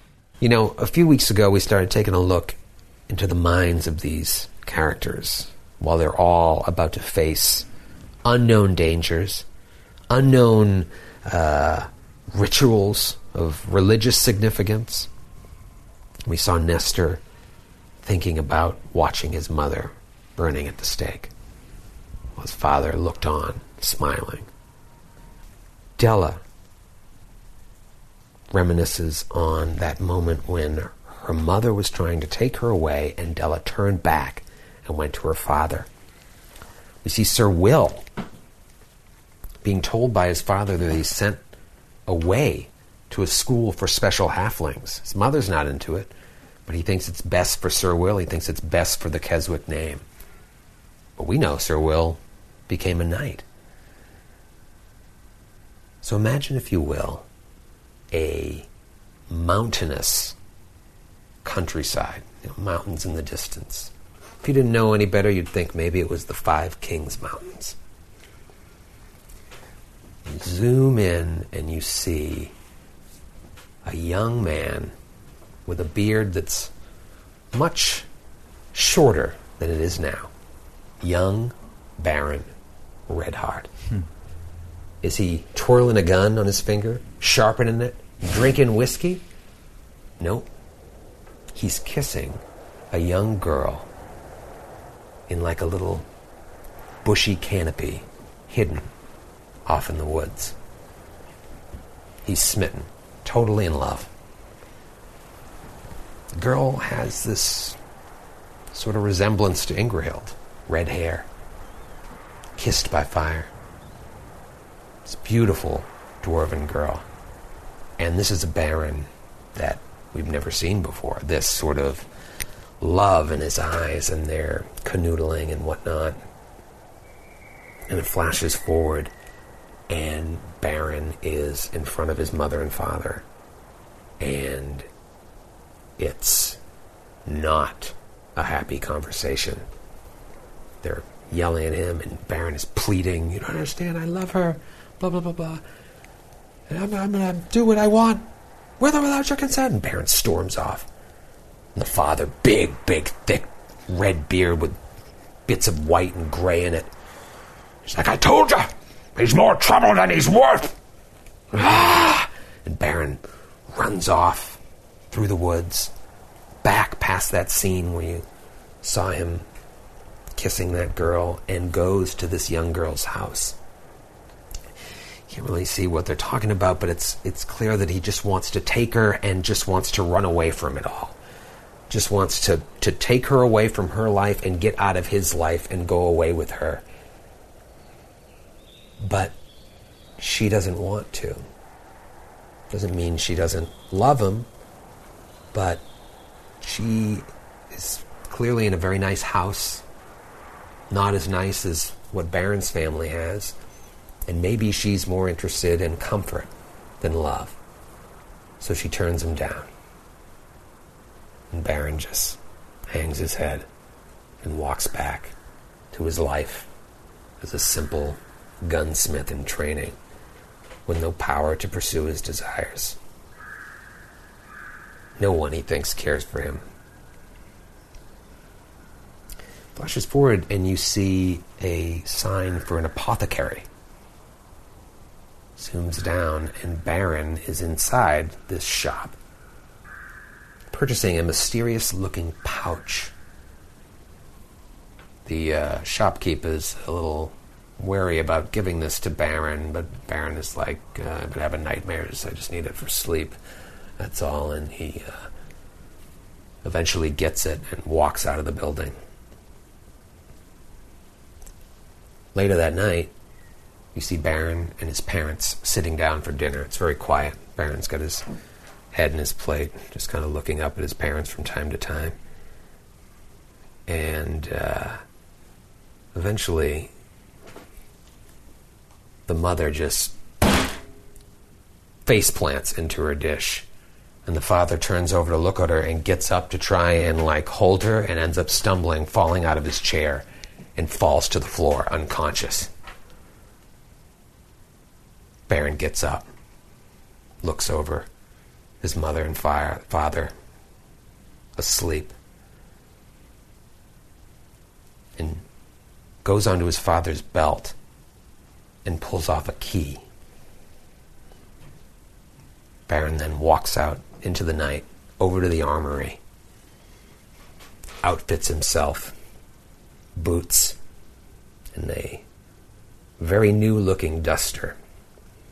you know, a few weeks ago, we started taking a look into the minds of these characters while they're all about to face unknown dangers, unknown uh, rituals of religious significance. We saw Nestor thinking about watching his mother burning at the stake. while His father looked on, smiling. Della reminisces on that moment when her mother was trying to take her away and Della turned back and went to her father. We see Sir Will being told by his father that he's sent away to a school for special halflings. His mother's not into it, but he thinks it's best for Sir Will. He thinks it's best for the Keswick name. But we know Sir Will became a knight. So imagine, if you will, a mountainous countryside, you know, mountains in the distance. If you didn't know any better, you'd think maybe it was the Five Kings Mountains. You zoom in and you see a young man with a beard that's much shorter than it is now. Young Baron Redheart. Is he twirling a gun on his finger, sharpening it, drinking whiskey? Nope. He's kissing a young girl in like a little bushy canopy hidden off in the woods. He's smitten, totally in love. The girl has this sort of resemblance to Ingrihild red hair, kissed by fire. This beautiful dwarven girl. And this is a baron that we've never seen before. This sort of love in his eyes and their canoodling and whatnot. And it flashes forward, and Baron is in front of his mother and father. And it's not a happy conversation. They're yelling at him, and Baron is pleading, You don't understand, I love her, blah, blah, blah, blah. And I'm, I'm going to do what I want, with or without your consent. And Baron storms off. And the father, big, big, thick, red beard with bits of white and gray in it. He's like, I told you, he's more trouble than he's worth. Ah! and Baron runs off through the woods, back past that scene where you saw him kissing that girl, and goes to this young girl's house can't really see what they're talking about, but it's it's clear that he just wants to take her and just wants to run away from it all. Just wants to to take her away from her life and get out of his life and go away with her. But she doesn't want to. Doesn't mean she doesn't love him, but she is clearly in a very nice house. Not as nice as what Baron's family has and maybe she's more interested in comfort than love. So she turns him down. And Baron just hangs his head and walks back to his life as a simple gunsmith in training with no power to pursue his desires. No one he thinks cares for him. Flashes forward, and you see a sign for an apothecary zooms down, and Baron is inside this shop, purchasing a mysterious looking pouch. The uh, shopkeeper's a little wary about giving this to Baron, but Baron is like, uh, I've been having nightmares, I just need it for sleep. That's all, and he uh, eventually gets it and walks out of the building. Later that night, you see Baron and his parents sitting down for dinner. It's very quiet. Baron's got his head in his plate, just kind of looking up at his parents from time to time. And uh, eventually, the mother just face plants into her dish. And the father turns over to look at her and gets up to try and like hold her and ends up stumbling, falling out of his chair, and falls to the floor unconscious. Baron gets up, looks over, his mother and fire, father asleep, and goes onto his father's belt and pulls off a key. Baron then walks out into the night, over to the armory, outfits himself, boots, and a very new looking duster,